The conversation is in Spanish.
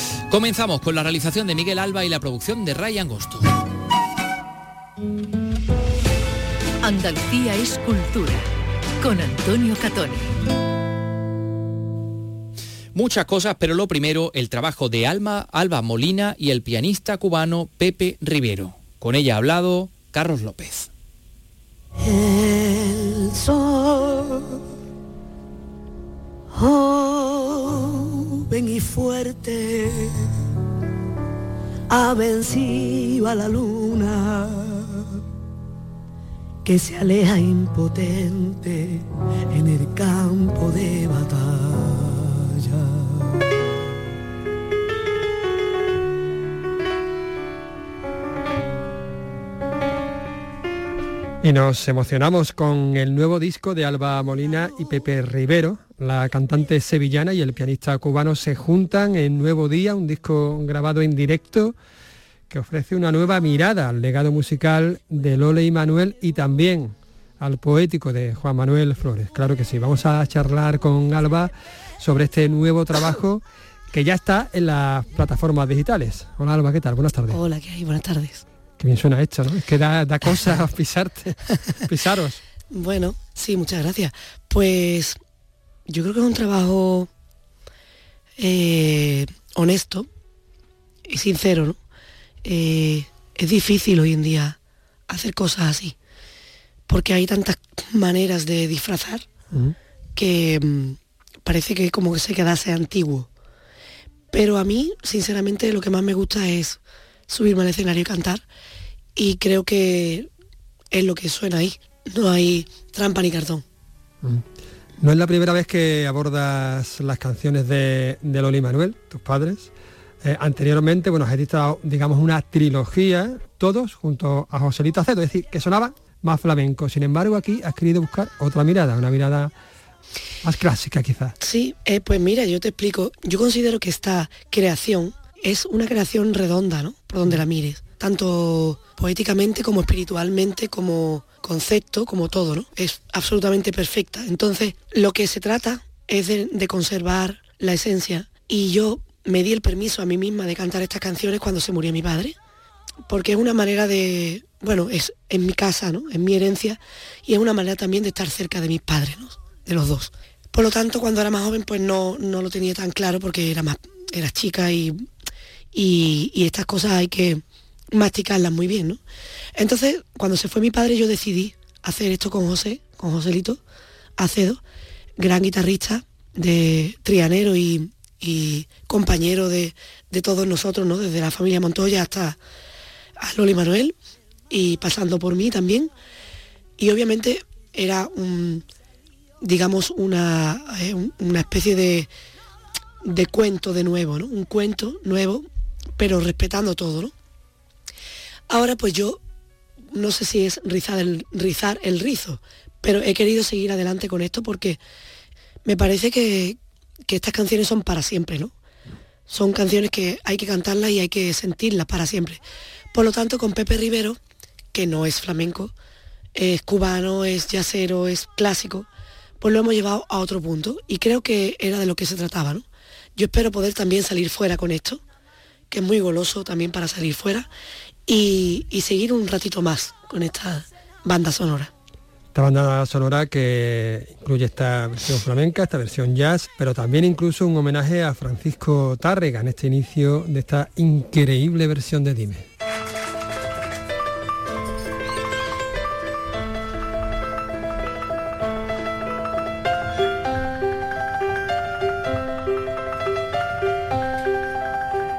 Comenzamos con la realización de Miguel Alba y la producción de Ray Angosto. Andalucía es cultura. Con Antonio Catoni. Muchas cosas, pero lo primero, el trabajo de Alma, Alba Molina y el pianista cubano Pepe Rivero. Con ella ha hablado Carlos López. El sol, joven y fuerte, ha vencido a la luna que se aleja impotente en el campo de batalla. Y nos emocionamos con el nuevo disco de Alba Molina y Pepe Rivero. La cantante sevillana y el pianista cubano se juntan en Nuevo Día, un disco grabado en directo que ofrece una nueva mirada al legado musical de Lole y Manuel y también al poético de Juan Manuel Flores. Claro que sí, vamos a charlar con Alba sobre este nuevo trabajo que ya está en las plataformas digitales. Hola Alba, ¿qué tal? Buenas tardes. Hola, ¿qué hay? Buenas tardes. Qué bien suena esto, ¿no? Es que da, da cosas pisarte, pisaros. Bueno, sí, muchas gracias. Pues yo creo que es un trabajo eh, honesto y sincero, ¿no? Eh, es difícil hoy en día hacer cosas así, porque hay tantas maneras de disfrazar que mm, parece que como que se quedase antiguo. Pero a mí, sinceramente, lo que más me gusta es subirme al escenario y cantar y creo que es lo que suena ahí. No hay trampa ni cartón. No es la primera vez que abordas las canciones de, de Loli Manuel, tus padres. Eh, anteriormente, bueno, has editado, digamos, una trilogía, todos junto a Joselito Aceto, es decir, que sonaba más flamenco. Sin embargo, aquí has querido buscar otra mirada, una mirada más clásica quizás. Sí, eh, pues mira, yo te explico. Yo considero que esta creación es una creación redonda, ¿no? Por donde la mires. Tanto poéticamente como espiritualmente, como, concepto, como todo, ¿no? Es absolutamente perfecta. Entonces, lo que se trata es de, conservar la esencia. Y yo me di el permiso a mí misma de cantar estas canciones cuando se murió mi padre, porque es una manera de, bueno, es en mi casa, ¿no? En mi herencia, y es una manera también de estar cerca de mis padres, ¿no? De los dos. Por lo tanto, cuando era más joven, pues no, no lo tenía tan claro porque era más, era chica y, y, y estas cosas hay que masticarlas muy bien, ¿no? Entonces, cuando se fue mi padre, yo decidí hacer esto con José, con Joselito Acedo, gran guitarrista de Trianero y, compañero de, todos nosotros, ¿no? Desde la familia Montoya hasta a Loli Manuel y pasando por mí también. Y obviamente era un, digamos, una, eh, una especie de, de cuento de nuevo, ¿no? Un cuento nuevo, pero respetando todo, ¿no? Ahora pues yo no sé si es rizar el, rizar el rizo, pero he querido seguir adelante con esto porque me parece que, estas canciones son para siempre, ¿no? Son canciones que hay que cantarlas y hay que sentirlas para siempre. Por lo tanto, con Pepe Rivero, que no es flamenco, es cubano, es yacero, es clásico, pues lo hemos llevado a otro punto y creo que era de lo que se trataba, ¿no? Yo espero poder también salir fuera con esto, que es muy goloso también para salir fuera y, seguir un ratito más con esta banda sonora. Esta banda sonora que incluye esta versión flamenca, esta versión jazz, pero también incluso un homenaje a Francisco Tárrega en este inicio de esta increíble versión de Dime.